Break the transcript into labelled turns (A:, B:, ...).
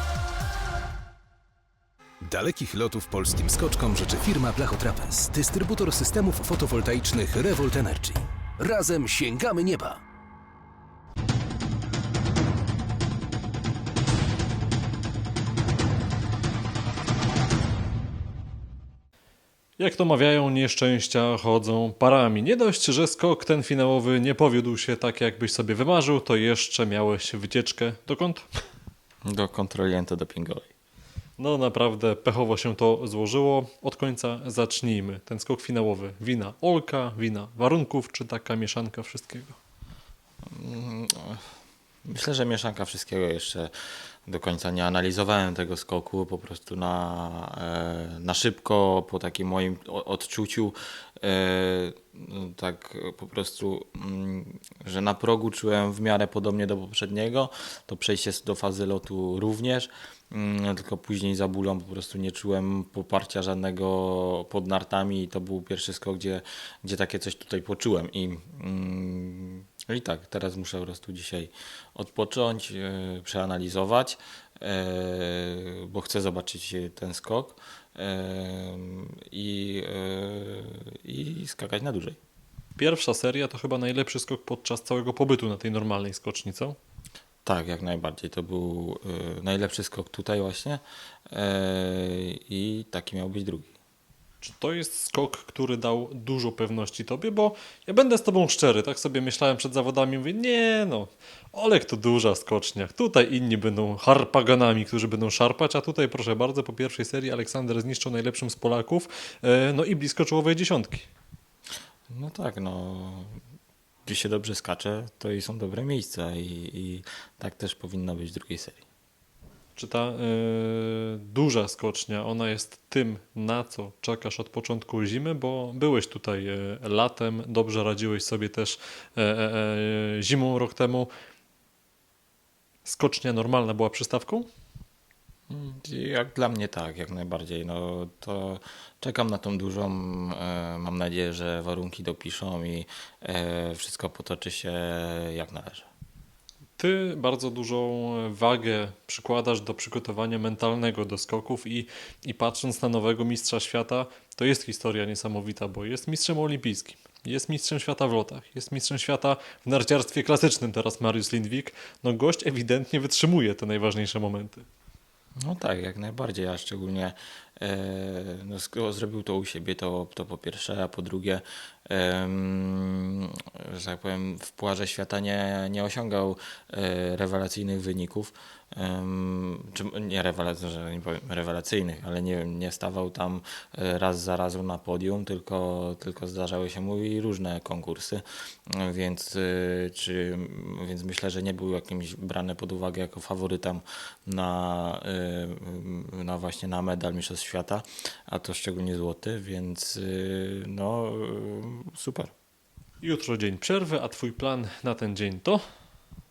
A: Dalekich lotów polskim skoczkom życzy firma Blachotrapez, dystrybutor systemów fotowoltaicznych Revolt Energy. Razem sięgamy nieba!
B: Jak to mawiają, nieszczęścia chodzą parami. Nie dość, że skok ten finałowy nie powiódł się tak, jakbyś sobie wymarzył, to jeszcze miałeś wycieczkę. Dokąd?
C: Do kontroli antydopingowej.
B: No naprawdę pechowo się to złożyło. Od końca zacznijmy. Ten skok finałowy. Wina Olka, wina warunków, czy taka mieszanka wszystkiego?
C: Myślę, że mieszanka wszystkiego jeszcze do końca. Nie analizowałem tego skoku, po prostu na, e, na szybko, po takim moim odczuciu, e, no, tak po prostu, mm, że na progu czułem w miarę podobnie do poprzedniego, to przejście do fazy lotu również, mm, tylko później za bólą po prostu nie czułem poparcia żadnego pod nartami i to był pierwszy skok, gdzie, gdzie takie coś tutaj poczułem. I mm, i tak, teraz muszę po prostu dzisiaj odpocząć, e, przeanalizować, e, bo chcę zobaczyć ten skok e, i, i skakać na dłużej.
B: Pierwsza seria to chyba najlepszy skok podczas całego pobytu na tej normalnej skoczni, co?
C: Tak, jak najbardziej. To był najlepszy skok tutaj właśnie i taki miał być drugi.
B: Czy to jest skok, który dał dużo pewności tobie? Bo ja będę z tobą szczery, tak sobie myślałem przed zawodami, mówię, nie no, Olek to duża skocznia, tutaj inni będą harpaganami, którzy będą szarpać, a tutaj proszę bardzo, po pierwszej serii Aleksander zniszczył najlepszym z Polaków, e, no i blisko czołowej dziesiątki.
C: No tak, no. Gdzie się dobrze skacze, to i są dobre miejsca i, i tak też powinno być w drugiej serii.
B: Czy ta e, duża skocznia, ona jest tym, na co czekasz od początku zimy, bo byłeś tutaj e, latem, dobrze radziłeś sobie też e, zimą rok temu. Skocznia normalna była przystawką?
C: Jak dla mnie tak, jak najbardziej. No to czekam na tą dużą. Mam nadzieję, że warunki dopiszą i wszystko potoczy się jak należy.
B: Ty bardzo dużą wagę przykładasz do przygotowania mentalnego do skoków i, i patrząc na nowego mistrza świata, to jest historia niesamowita, bo jest mistrzem olimpijskim, jest mistrzem świata w lotach, jest mistrzem świata w narciarstwie klasycznym teraz Mariusz Lindwik. No gość ewidentnie wytrzymuje te najważniejsze momenty.
C: No tak, jak najbardziej, a szczególnie e, no, skoro zrobił to u siebie, to, to po pierwsze, a po drugie, że tak powiem, w Puarze Świata nie, nie osiągał e, rewelacyjnych wyników, czy nie, rewelacyjnych, ale nie, nie stawał tam e, raz za razem na podium, tylko, tylko zdarzały się mu i różne konkursy, e, więc, e, czy, więc myślę, że nie był jakimś brany pod uwagę jako faworytem na, na właśnie na medal Mistrzostw Świata, a to szczególnie złoty, więc y, no y, super.
B: Jutro dzień przerwy, a twój plan na ten dzień to?